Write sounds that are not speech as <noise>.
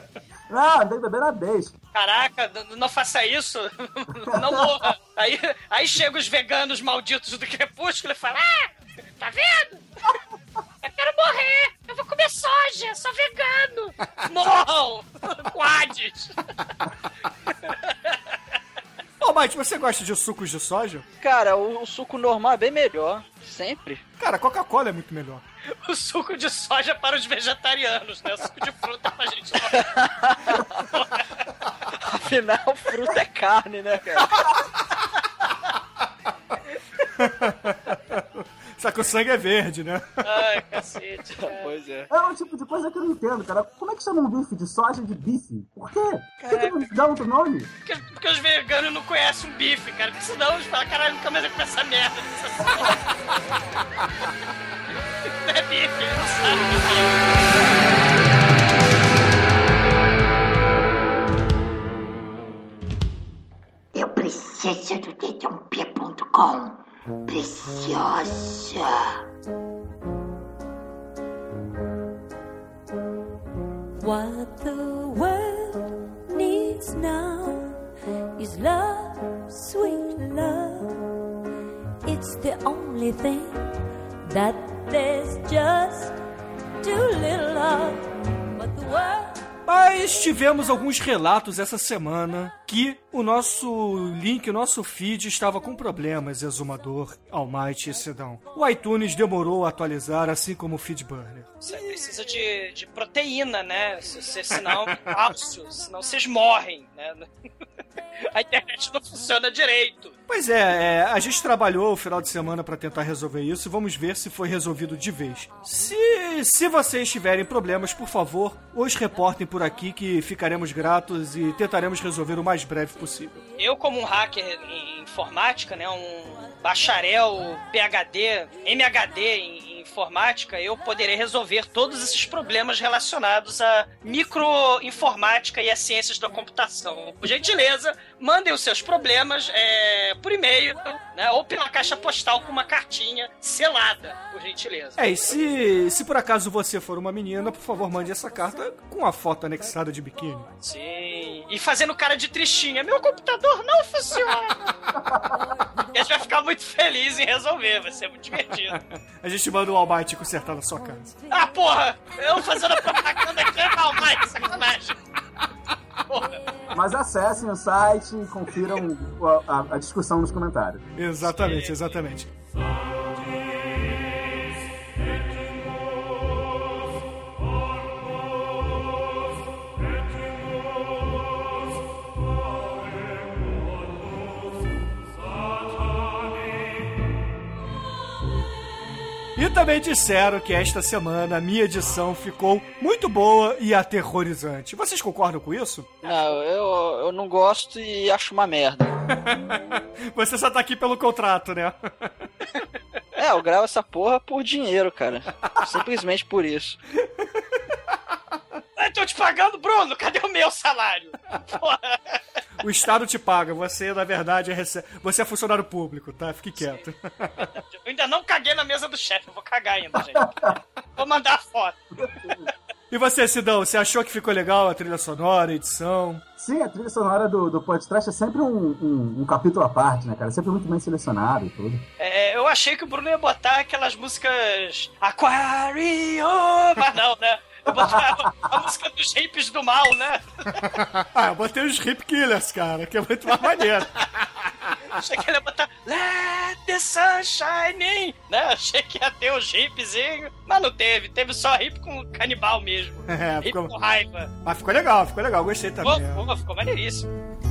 Não, que beber na vez. Caraca, não faça isso. <laughs> Não morra. Aí, aí chegam os veganos malditos do crepúsculo e falam: Ah, tá vendo? Morrer. Eu vou comer soja. Sou vegano. <laughs> Morram. Quades. <laughs> Ô, Mike, você gosta de sucos de soja? Cara, o, o suco normal é bem melhor. Sempre. Cara, Coca-Cola é muito melhor. O suco de soja para os vegetarianos, né? O suco de fruta pra gente. <laughs> Afinal, fruta é carne, né, cara? Só que o sangue é verde, né? Ai, cacete. cara. <laughs> Pois é. É um tipo de coisa que eu não entendo, cara. Como é que chama um bife de soja de bife? Por quê? Por que que não dá outro nome? Porque, porque os veganos não conhecem um bife, cara. Porque senão eles falam, caralho, nunca mais eu comer essa merda. Não <laughs> é bife, eles não sabem o que é. Eu preciso do dedãop.com. Preciosa. What the world needs now is love, sweet love. It's the only thing that there's just too little of. But the world. Mas tivemos alguns relatos essa semana que o nosso link, o nosso feed estava com problemas, Exumador, Almighty e Sedão. O iTunes demorou a atualizar, assim como o Feedburner. Você precisa de, de proteína, né? Se, se, senão, cálcio, senão vocês morrem, né? <laughs> A internet não funciona direito. Pois é, é, a gente trabalhou o final de semana para tentar resolver isso e vamos ver se foi resolvido de vez. Se, se vocês tiverem problemas, por favor, os reportem por aqui que ficaremos gratos e tentaremos resolver o mais breve possível. Eu, como um hacker em informática, né? Um bacharel PhD, MHD em informática, eu poderei resolver todos esses problemas relacionados à microinformática e às ciências da computação. Por gentileza, mandem os seus problemas é, por e-mail, né? Ou pela caixa postal com uma cartinha selada, por gentileza. É, e se, se por acaso você for uma menina, por favor, mande essa carta com a foto anexada de biquíni. Sim. e fazendo cara de tristinha. Meu computador não funciona. e a gente vai ficar muito feliz em resolver, vai ser muito divertido. <laughs> A gente manda o Almighty consertar na sua casa. Ah, porra! Eu fazendo a propaganda aqui é mais sacanagem. Mas acessem o site e confiram a, a- a discussão nos comentários. Exatamente, exatamente. E também disseram que esta semana a minha edição ficou muito boa e aterrorizante. Vocês concordam com isso? Não, eu, eu não gosto e acho uma merda. <laughs> Você só tá aqui pelo contrato, né? <laughs> É, eu gravo essa porra por dinheiro, cara. Simplesmente por isso. Eu tô te pagando, Bruno, cadê o meu salário? Porra. O Estado te paga, você, na verdade, é rece... você é funcionário público, tá? Fique quieto. Ainda não caguei na mesa do chefe, eu vou cagar ainda, gente. <laughs> Vou mandar a foto. E você, Sidão, você achou que ficou legal a trilha sonora, a edição? Sim, a trilha sonora do, do podcast é sempre um, um- um capítulo à parte, né, cara? Sempre muito bem selecionado e tudo. É, eu achei que o Bruno ia botar aquelas músicas Aquario, mas não, né? <laughs> Eu botar a, a música dos hippies do mal, né? <laughs> Ah, eu botei os Hip Killers, cara, que é muito mais maneiro. Achei que ele ia botar Let the sun shine in, né? Achei que ia ter os hipzinho, mas não teve. Teve só hip com canibal mesmo. <laughs> É, Hip ficou... com raiva. Mas ficou legal, ficou legal, gostei também. é. pô, ficou maneiríssimo.